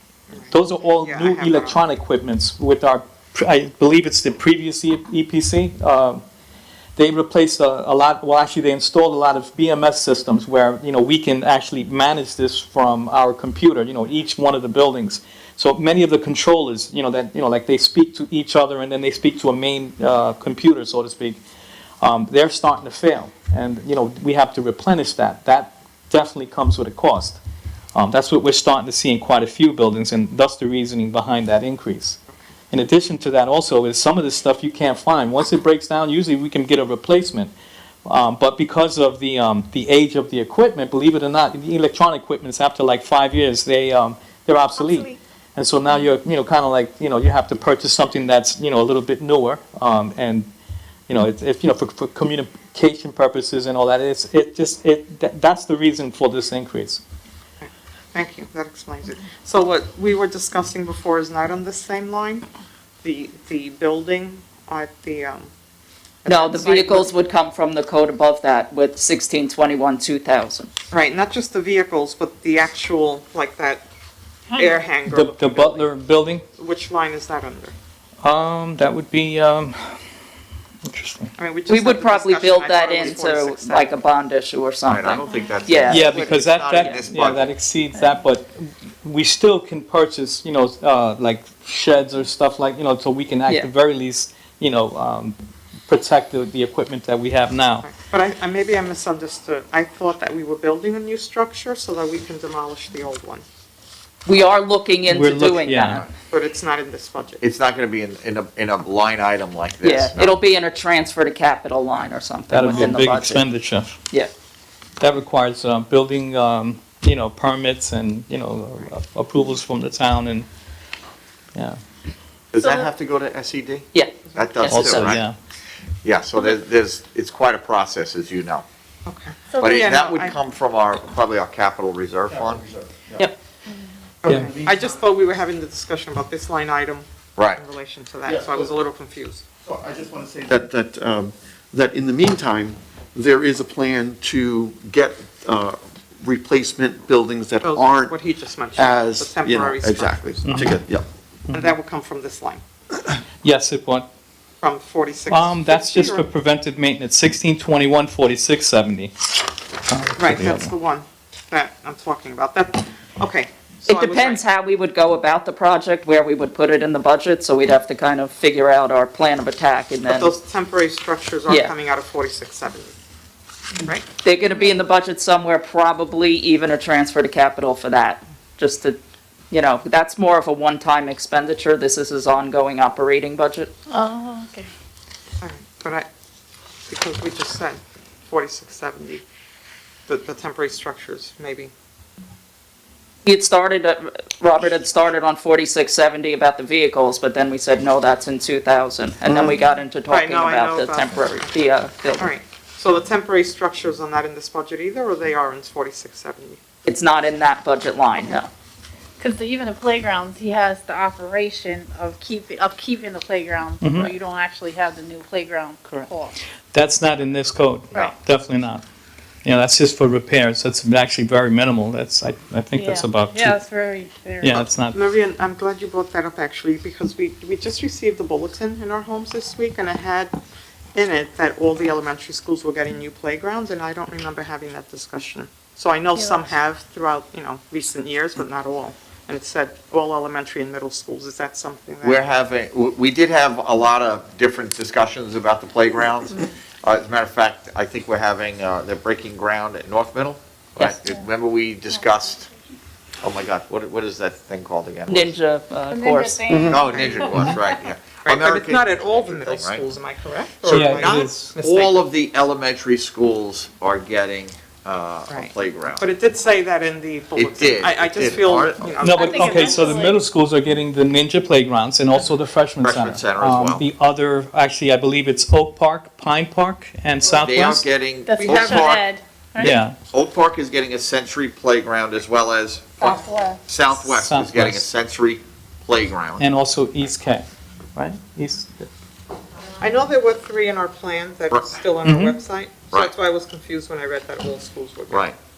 Those are all Yeah, I new have that on. electronic equipments with our, I believe it's the previous E- EPC. uh, They replaced a a lot, well, actually, they installed a lot of BMS systems where, you know, we can actually manage this from our computer, you know, each one of the buildings. So many of the controllers, you know, that, you know, like they speak to each other and then they speak to a main uh, computer, so to speak. Um, They're starting to fail. And, you know, we have to replenish that. That definitely comes with a cost. Um, that's what we're starting to see in quite a few buildings, and thus the reasoning behind that increase. In addition to that, also, is some of this stuff you can't find. Once it breaks down, usually we can get a replacement. Um, but because of the, um, the age of the equipment, believe it or not, the electronic equipment's after like five years, they, um, they're obsolete. Obsolete. And so now you're, you know, kind of like, you know, you have to purchase something that's, you know, a little bit newer. Um, and, you know, it's, it's, you know, for, for communication purposes and all that, it's, it just, it, that, that's the reason for this increase. Thank you, that explains it. So what we were discussing before is not on the same line? The, the building at the, um. at No, that the site was- vehicles would come from the code above that with 1621, 2000. Right, not just the vehicles, but the actual, like that air hangar. The, the looking Butler building, building. Which line is that under? um, that would be, um, interesting. I mean, just We had would the probably discussion. build I that thought it was into 46,000. like a bond issue or Right, I don't something. think that's. Yeah. Yeah, But because it's that, not in that, this yeah, that budget. exceeds that, but we still can purchase, you know, uh, like sheds or stuff like, you know, so we can at Yeah. the very least, you know, um, protect the, the equipment that we have now. But I, I, maybe I misunderstood. I thought that we were building a new structure so that we can demolish the old one, We are looking We're into look- doing yeah. that. but it's not in this budget. It's not gonna be in, in a, in a line item like this. Yeah, no. it'll be in a transfer to capital line or something That'd be a within the big budget. expenditure. Yeah, That requires, uh, building, um, you know, permits and, you know, uh, approvals from the town and, yeah, Does So that the- have to go to SED? yeah. That does Yes, it too, also, does. right? yeah. Yeah, so there's, there's, it's quite a process, as you know. Okay. So But the- yeah, it- that no, would I- come from our, probably our capital reserve fund. Yep. Okay. I just thought we were having the discussion about this line item Right. in relation to that, so I was a little confused. Well, I just want to say that, that, um, that in the meantime, there is a plan to get uh, replacement buildings that Those- aren't What he just mentioned. the as, you know, temporary exactly. structures. to get- yeah. And that will come from this line, Yes, it would. from 46. Um, that's just for preventive maintenance, sixteen twenty-one forty-six seventy. Right, that's the one that I'm talking about. That, okay. So It I was depends right. how we would go about the project, where we would put it in the budget, so we'd have to kind of figure out our plan of attack and But then, those temporary structures are Yeah. coming out of 4670, right? they're gonna be in the budget somewhere, probably even a transfer to capital for that, just to, you know, that's more of a one-time expenditure, this is his ongoing operating budget. Oh, okay. All right, But I, because we just said 4670, the, the temporary structures, maybe. He had started, at- Robert had started on forty-six seventy about the vehicles, but then we said, no, that's in two thousand, and then we got into talking now Mm-hmm. I know about the about that. temporary, the, uh, All building. right, so the temporary structures are not in this budget either, or they are in 4670? It's not in that budget line, no. Because even the playgrounds, he has the operation of keeping, of keeping the playground, so Mm-hmm. you don't actually have the new playground Correct. hall. That's not in this code. Right. Definitely not. You know, that's just for repairs. That's actually very minimal. That's, I, I think that's Yeah. about two. Yeah, it's very, very. Yeah, it's not, Marian, I'm glad you brought that up actually, because we, we just received the bulletin in our homes this week and it had in it that all the elementary schools were getting new playgrounds and I don't remember having that discussion. So I know Yeah. some have throughout, you know, recent years, but not all. And it said all elementary and middle schools. Is that something that? We're having, w- we did have a lot of different discussions about the playgrounds. Uh, As a matter of fact, I think we're having, uh, they're breaking ground at North Middle. right? Yes. Remember we discussed, oh my God, what, what is that thing called again? Ninja, The uh, ninja course. thing, Oh, Ninja was, right, yeah. Right, but it's American- not at all the middle Right. schools, am I correct? So Or am Yeah, I it not is. mistaken? All of the elementary schools are getting uh, a Right. playground. But it did say that in the bulletin. did, I, I just it did. feel, Our- you know. no, I but, think it okay, so the eventually- middle schools are getting the ninja playgrounds and also the freshman center. Freshman center as Um, well. The other, actually, I believe it's Oak Park, Pine Park, and They are Southwest. getting, that's Oak special Park, ed, right? Yeah, Oak Park is getting a sensory playground as well as Southwest. Southwest is getting a Southwest. sensory playground. and also East K, right? East, I know there were three in our plan that are Right. still on our website, so Right. that's why I was confused when I read that all schools were. good. Right.